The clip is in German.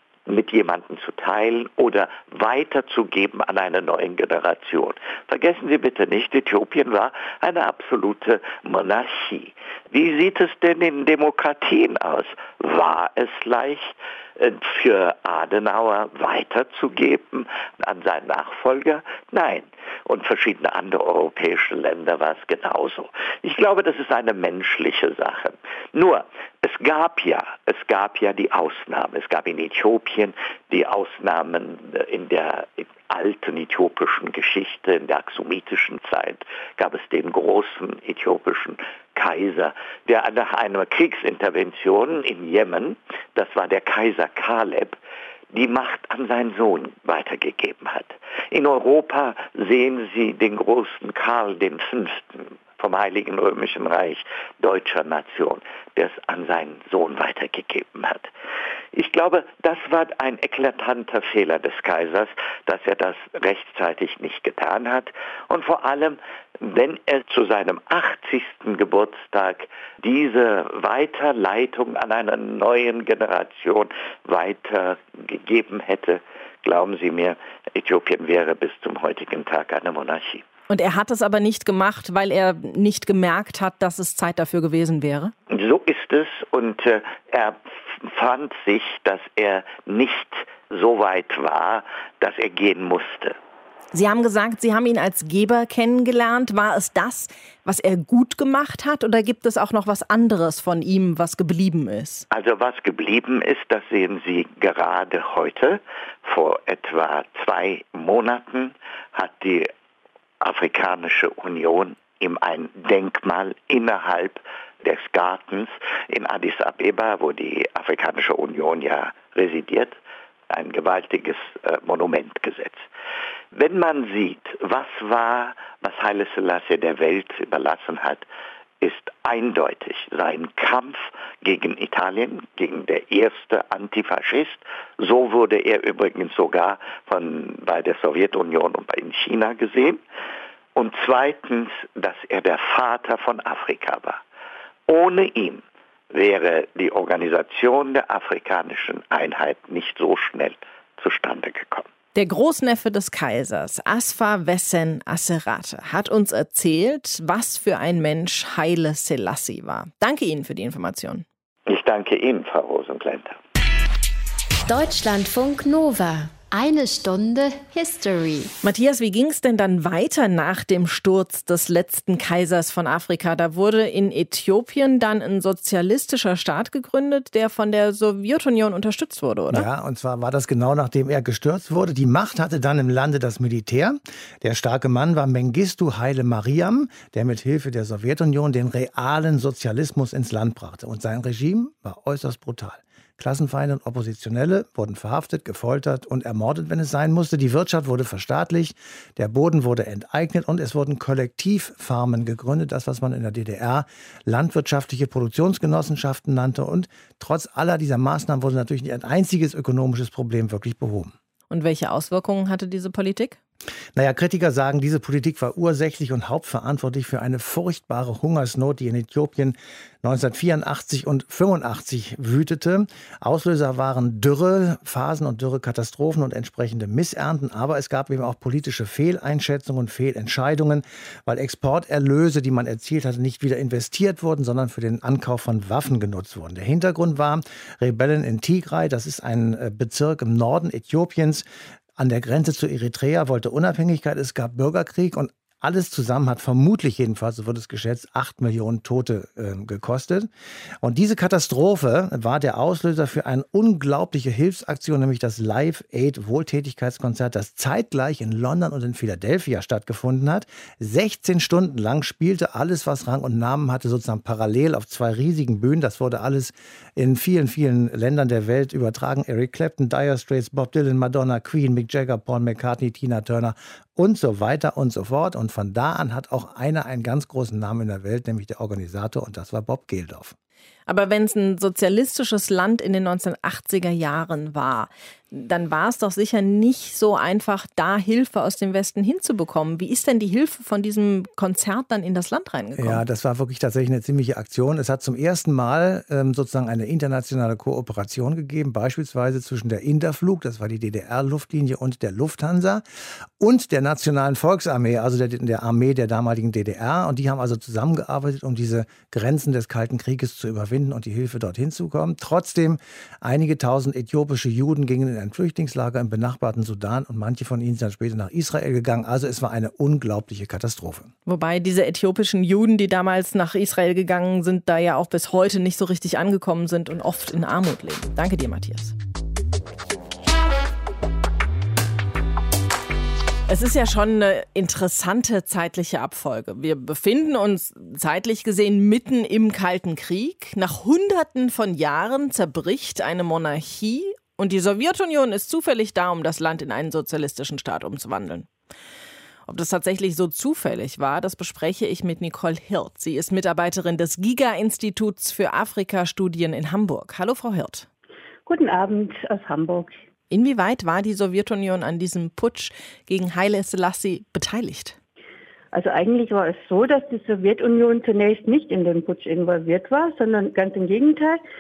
mit jemandem zu teilen oder weiterzugeben an eine neue Generation. Vergessen Sie bitte nicht, Äthiopien war eine absolute Monarchie. Wie sieht es denn in Demokratien aus? War es leicht, für Adenauer weiterzugeben an seinen Nachfolger? Nein. Und verschiedene andere europäische Länder war es genauso. Ich glaube, das ist eine menschliche Sache. Nur, es gab ja, es gab ja die Ausnahmen. Es gab in Äthiopien die Ausnahmen äh, in der alten äthiopischen Geschichte, in der axumitischen Zeit, gab es den großen äthiopischen Kaiser, der nach einer Kriegsintervention in Jemen, das war der Kaiser Kaleb, die Macht an seinen Sohn weitergegeben hat. In Europa sehen Sie den großen Karl V vom Heiligen Römischen Reich deutscher Nation, der es an seinen Sohn weitergegeben hat. Ich glaube, das war ein eklatanter Fehler des Kaisers, dass er das rechtzeitig nicht getan hat. Und vor allem, wenn er zu seinem 80. Geburtstag diese Weiterleitung an einer neuen Generation weitergegeben hätte, glauben Sie mir, Äthiopien wäre bis zum heutigen Tag eine Monarchie. Und er hat es aber nicht gemacht, weil er nicht gemerkt hat, dass es Zeit dafür gewesen wäre? So ist es und äh, er fand sich, dass er nicht so weit war, dass er gehen musste. Sie haben gesagt, Sie haben ihn als Geber kennengelernt. War es das, was er gut gemacht hat, oder gibt es auch noch was anderes von ihm, was geblieben ist? Also was geblieben ist, das sehen Sie gerade heute. Vor etwa zwei Monaten hat die Afrikanische Union ihm ein Denkmal innerhalb des Gartens in Addis Abeba, wo die Afrikanische Union ja residiert, ein gewaltiges äh, Monument gesetzt. Wenn man sieht, was war, was Haile Selassie der Welt überlassen hat, ist eindeutig sein Kampf gegen Italien, gegen der erste Antifaschist. So wurde er übrigens sogar von, bei der Sowjetunion und in China gesehen. und zweitens, dass er der Vater von Afrika war. Ohne ihn wäre die Organisation der afrikanischen Einheit nicht so schnell zustande gekommen. Der Großneffe des Kaisers, Asfa Wessen Asserate, hat uns erzählt, was für ein Mensch Haile Selassie war. Danke Ihnen für die Information. Ich danke Ihnen, Frau Rosenklenter. Deutschlandfunk Nova. Eine Stunde History. Matthias, wie ging es denn dann weiter nach dem Sturz des letzten Kaisers von Afrika? Da wurde in Äthiopien dann ein sozialistischer Staat gegründet, der von der Sowjetunion unterstützt wurde, oder? Ja, und zwar war das genau nachdem er gestürzt wurde. Die Macht hatte dann im Lande das Militär. Der starke Mann war Mengistu Haile Mariam, der mit Hilfe der Sowjetunion den realen Sozialismus ins Land brachte. Und sein Regime war äußerst brutal. Klassenfeinde und Oppositionelle wurden verhaftet, gefoltert und ermordet, wenn es sein musste. Die Wirtschaft wurde verstaatlicht, der Boden wurde enteignet und es wurden Kollektivfarmen gegründet, das, was man in der DDR landwirtschaftliche Produktionsgenossenschaften nannte. Und trotz aller dieser Maßnahmen wurde natürlich nicht ein einziges ökonomisches Problem wirklich behoben. Und welche Auswirkungen hatte diese Politik? Naja, Kritiker sagen, diese Politik war ursächlich und hauptverantwortlich für eine furchtbare Hungersnot, die in Äthiopien 1984 und 85 wütete. Auslöser waren Dürrephasen und Dürrekatastrophen und entsprechende Missernten. Aber es gab eben auch politische Fehleinschätzungen und Fehlentscheidungen, weil Exporterlöse, die man erzielt hatte, nicht wieder investiert wurden, sondern für den Ankauf von Waffen genutzt wurden. Der Hintergrund war Rebellen in Tigray. Das ist ein äh, Bezirk im Norden Äthiopiens, an der Grenze zu Eritrea, wollte Unabhängigkeit, es gab Bürgerkrieg und alles zusammen hat vermutlich jedenfalls, so wird es geschätzt, acht Millionen Tote äh, gekostet. Und diese Katastrophe war der Auslöser für eine unglaubliche Hilfsaktion, nämlich das Live Aid Wohltätigkeitskonzert, das zeitgleich in London und in Philadelphia stattgefunden hat. 16 Stunden lang spielte alles, was Rang und Namen hatte, sozusagen parallel auf zwei riesigen Bühnen. Das wurde alles in vielen, vielen Ländern der Welt übertragen. Eric Clapton, Dire Straits, Bob Dylan, Madonna, Queen, Mick Jagger, Paul McCartney, Tina Turner und so weiter und so fort. Und von da an hat auch einer einen ganz großen Namen in der Welt, nämlich der Organisator, und das war Bob Geldof. Aber wenn es ein sozialistisches Land in den 1980er Jahren war, dann war es doch sicher nicht so einfach, da Hilfe aus dem Westen hinzubekommen. Wie ist denn die Hilfe von diesem Konzert dann in das Land reingekommen? Ja, das war wirklich tatsächlich eine ziemliche Aktion. Es hat zum ersten Mal ähm, sozusagen eine internationale Kooperation gegeben, beispielsweise zwischen der Interflug, das war die DDR-Luftlinie, und der Lufthansa und der Nationalen Volksarmee, also der, der Armee der damaligen DDR. Und die haben also zusammengearbeitet, um diese Grenzen des Kalten Krieges zu überwinden und die Hilfe dorthin zu kommen. Trotzdem, einige tausend äthiopische Juden gingen in ein Flüchtlingslager im benachbarten Sudan und manche von ihnen sind dann später nach Israel gegangen. Also es war eine unglaubliche Katastrophe. Wobei diese äthiopischen Juden, die damals nach Israel gegangen sind, da ja auch bis heute nicht so richtig angekommen sind und oft in Armut leben. Danke dir, Matthias. Es ist ja schon eine interessante zeitliche Abfolge. Wir befinden uns zeitlich gesehen mitten im Kalten Krieg. Nach Hunderten von Jahren zerbricht eine Monarchie und die Sowjetunion ist zufällig da, um das Land in einen sozialistischen Staat umzuwandeln. Ob das tatsächlich so zufällig war, das bespreche ich mit Nicole Hirt. Sie ist Mitarbeiterin des GIGA-Instituts für Afrika-Studien in Hamburg. Hallo, Frau Hirt. Guten Abend aus Hamburg. Inwieweit war die Sowjetunion an diesem Putsch gegen Haile Selassie beteiligt? Also eigentlich war es so, dass die Sowjetunion zunächst nicht in den Putsch involviert war, sondern ganz im Gegenteil.